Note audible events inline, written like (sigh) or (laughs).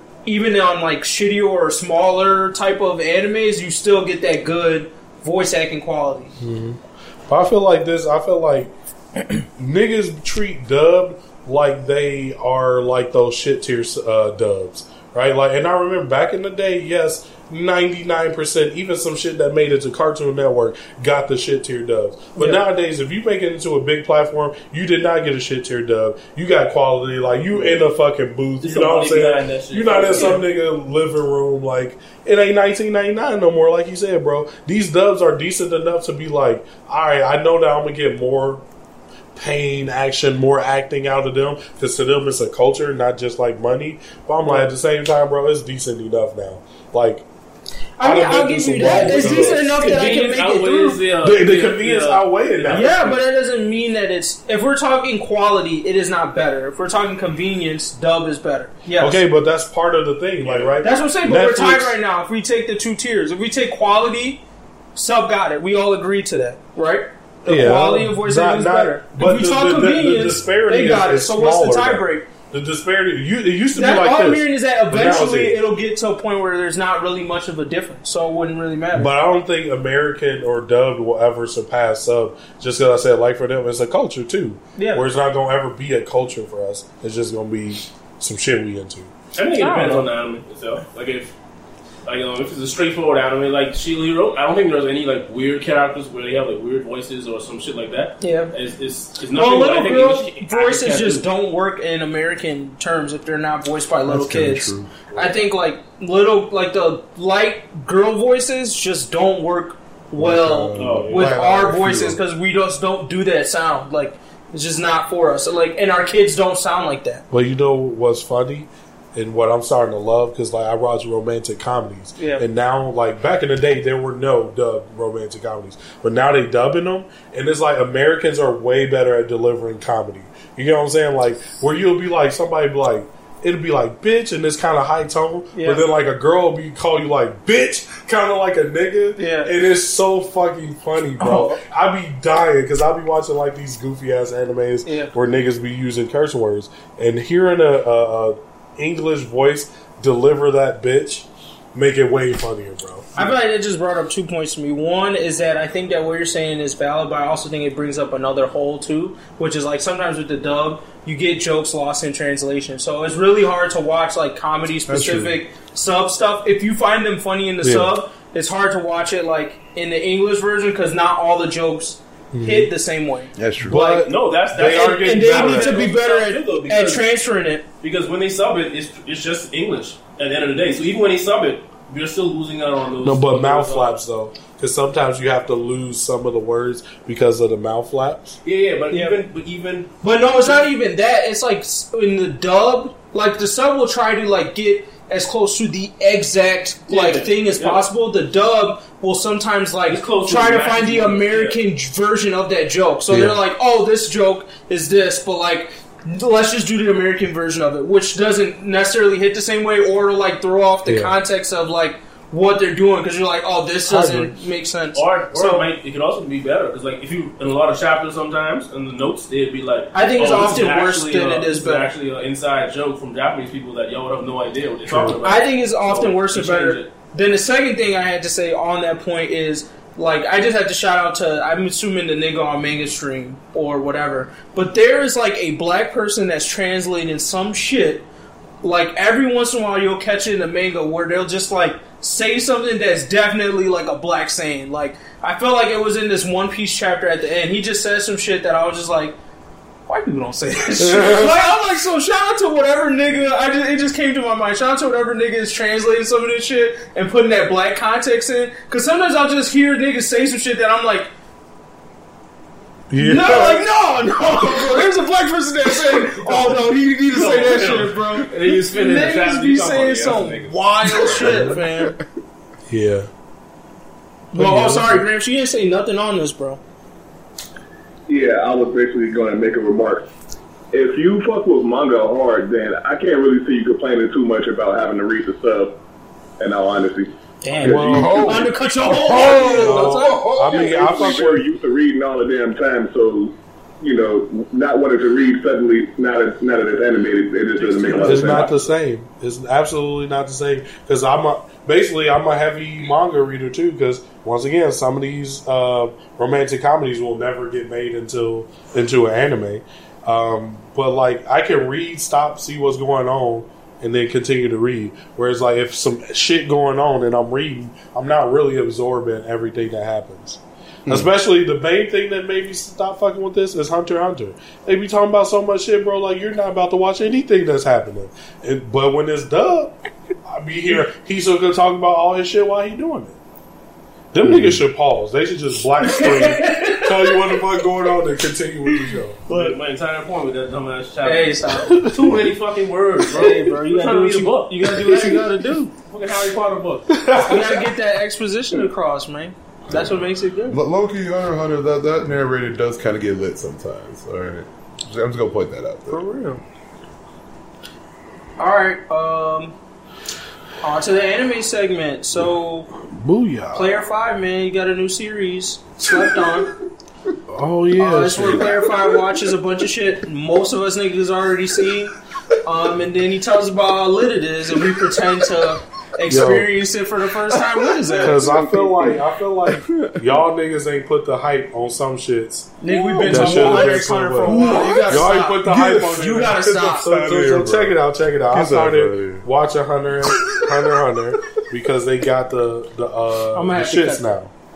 Even on like shittier or smaller type of animes, you still get that good voice acting quality. But I feel like this. I feel like (clears throat) niggas treat dub like they are like those shit tier uh, dubs, right? Like, and I remember back in the day, yes, ninety nine percent, even some shit that made it to Cartoon Network got the shit tier dubs. But Yeah. nowadays, if you make it into a big platform, you did not get a shit tier dub. You got quality, like you in a fucking booth. You know what I'm some money behind saying? You're not in some nigga living room. Like it ain't 1999 no more. Like you said, bro. These dubs are decent enough to be like, all right, I know that I'm gonna get more pain, action, more acting out of them because to them it's a culture, not just like money. But I'm like at the same time, bro, it's decent enough now. Like I mean, done I'll been give you some that. It's stuff. decent enough that I can make it outweighs through. the, uh, the, the the- convenience the, uh, outweigh it. Yeah, but that doesn't mean that it's. If we're talking quality, it is not better. If we're talking convenience, dub is better. Yes. Okay, but that's part of the thing, like right? That's what I'm saying. But we're tied right now. If we take the two tiers, if we take quality, sub got it. We all agree to that, right? The Yeah. quality of voice Not- acting is better. but if we the- talk the- the- the convenience, disparity they got is- it. is So what's the smaller tie now. break? The disparity. You, it used to That, be like all I'm this. hearing is that But now it's eventually here. it'll get to a point where there's not really much of a difference, so it wouldn't really matter. But I don't think American or dubbed will ever surpass sub. Just because I said like for them, it's a culture too. Yeah. Where it's not going to ever be a culture for us. It's just going to be some shit we into. I think it depends know. on the anime itself. Like if, like um, if it's a straightforward anime like Shield Hero, I don't think there's any like weird characters where they have like weird voices or some shit like that. Yeah. it's it's, it's well, nothing. that I little think girl English voices just do. don't work in American terms if they're not voiced by little That's kids. true. I think like little, like the light girl voices just don't work well Like, uh, Oh, with Like, our uh, voices because we just don't do that sound. Like it's just not for us. Like, and our kids don't sound like that. Well, you know what's funny? And what I'm starting to love because like I watch romantic comedies, Yeah. and now like back in the day there were no dub romantic comedies, but now they dubbing them, and it's like Americans are way better at delivering comedy. You know what I'm saying? Like where you'll be like somebody be like it'll be like bitch and this kind of high tone, Yeah. but then like a girl will be call you like bitch, kind of like a nigga, Yeah. and it's so fucking funny, bro. Oh. I be dying because I be watching like these goofy ass animes Yeah. where niggas be using curse words and hearing a, a, a English voice deliver that bitch make it way funnier, bro. I feel like it just brought up two points to me. One is that I think that what you're saying is valid, but I also think it brings up another hole too, which is like sometimes with the dub, you get jokes lost in translation. So it's really hard to watch like comedy specific sub stuff. If you find them funny in the Yeah. sub, it's hard to watch it like in the English version because not all the jokes hit the same way. That's true. But No, that's They that's are And, getting and they better need to be better at, at transferring it. because when they sub it, it's it's just English at the end of the day. So even when they sub it, we're still losing out on those. No, but mouth uh, flaps though, because sometimes you have to lose some of the words because of the mouth flaps. Yeah, yeah, but Yeah. even but even But no, it's not even that. It's like in the dub, like the sub will try to like get as close to the exact like Yeah, thing as yeah. possible. The dub will sometimes like It's close to try the to find the American j- version of that joke. So Yeah. they're like, "Oh, this joke is this," but like. Let's just do the American version of it, which doesn't necessarily hit the same way, or like throw off the Yeah. context of like what they're doing because you're like, oh, this doesn't make sense. or or So- it might it could also be better because like if you in a lot of chapters sometimes in the notes they'd be like I think it's oh, this often worse than uh, it is this better. actually an inside joke from Japanese people that y'all would have no idea what they're talking about. I think it's often So, worse you and better. it. Then the second thing I had to say on that point is like I just had to shout out to I'm assuming the nigga on manga stream or whatever. But there is like a black person that's translating some shit. Like every once in a while you'll catch it in the manga where they'll just like say something that's definitely like a black saying. Like I felt like it was in this One Piece chapter at the end. He just said some shit that I was just like white people don't say that shit. (laughs) like, I'm like, so shout out to whatever nigga. I just, it just came to my mind. Shout out to whatever nigga is translating some of this shit and putting that black context in. Because sometimes I'll just hear niggas say some shit that I'm like, Yeah. no, like no, no, bro. (laughs) There's a black person there saying, (laughs) oh no, he need to say that shit, bro. And then you spin it in the trap, Niggas you be saying about, some wild (laughs) shit, man. yeah. Well, Yeah. oh, sorry, Gramps, She didn't say nothing on this, bro. Yeah, I was basically going to make a remark. If you fuck with manga hard, then I can't really see you complaining too much about having to read the sub. In all honesty, Damn, well, undercut your whole. Oh, I mean, I I'm fuck sure with used to reading all the damn time, so you know, not wanting to read suddenly, now that, now that it's animated, it just doesn't make a lot of It's not the same. It's absolutely not the same because I'm a basically I'm a heavy manga reader too. Because once again, some of these uh, romantic comedies will never get made into into an anime. Um, but like I can read, stop, see what's going on, and then continue to read. Whereas like if some shit going on and I'm reading, I'm not really absorbing everything that happens. Hmm. Especially the main thing that made me stop fucking with this is Hunter Hunter. They be talking about so much shit, bro. Like you're not about to watch anything that's happening. And, but when it's dub, I be here. He's still gonna talk about all his shit while he doing it. Them niggas should pause. They should just black screen, (laughs) tell you what the fuck going on, and continue with the show. But my entire point with that dumbass chapter. Hey, stop. Too many fucking words, bro. Hey, bro, you I'm gotta do what to read a you, book. you gotta do what you gotta do. (laughs) Fucking Harry Potter book. (laughs) You gotta get that exposition across, man. That's what makes it good. Lo- Loki, Hunter Hunter, that, that narrator does kind of get lit sometimes. All right. I'm just going to point that out. For real. All right, um, on to the anime segment. So, Booyah. Player Five, man, you got a new series. Slept on. (laughs) Oh yeah. Uh, that's where. Player Five watches a bunch of shit most of us niggas already seen. Um, and then he tells us about how lit it is, and we pretend to experience it for the first time. What is that? Because I feel like I feel like y'all niggas ain't put the hype on some shits. Nigga, we've been That talking should've about been Hunter for a while. You gotta Y'all ain't put the Get hype on You it. gotta stop. So, so, so check it out, check it out. I Get that started watching Hunter Hunter Hunter because they got the the, uh, I'm the gonna have to shits now.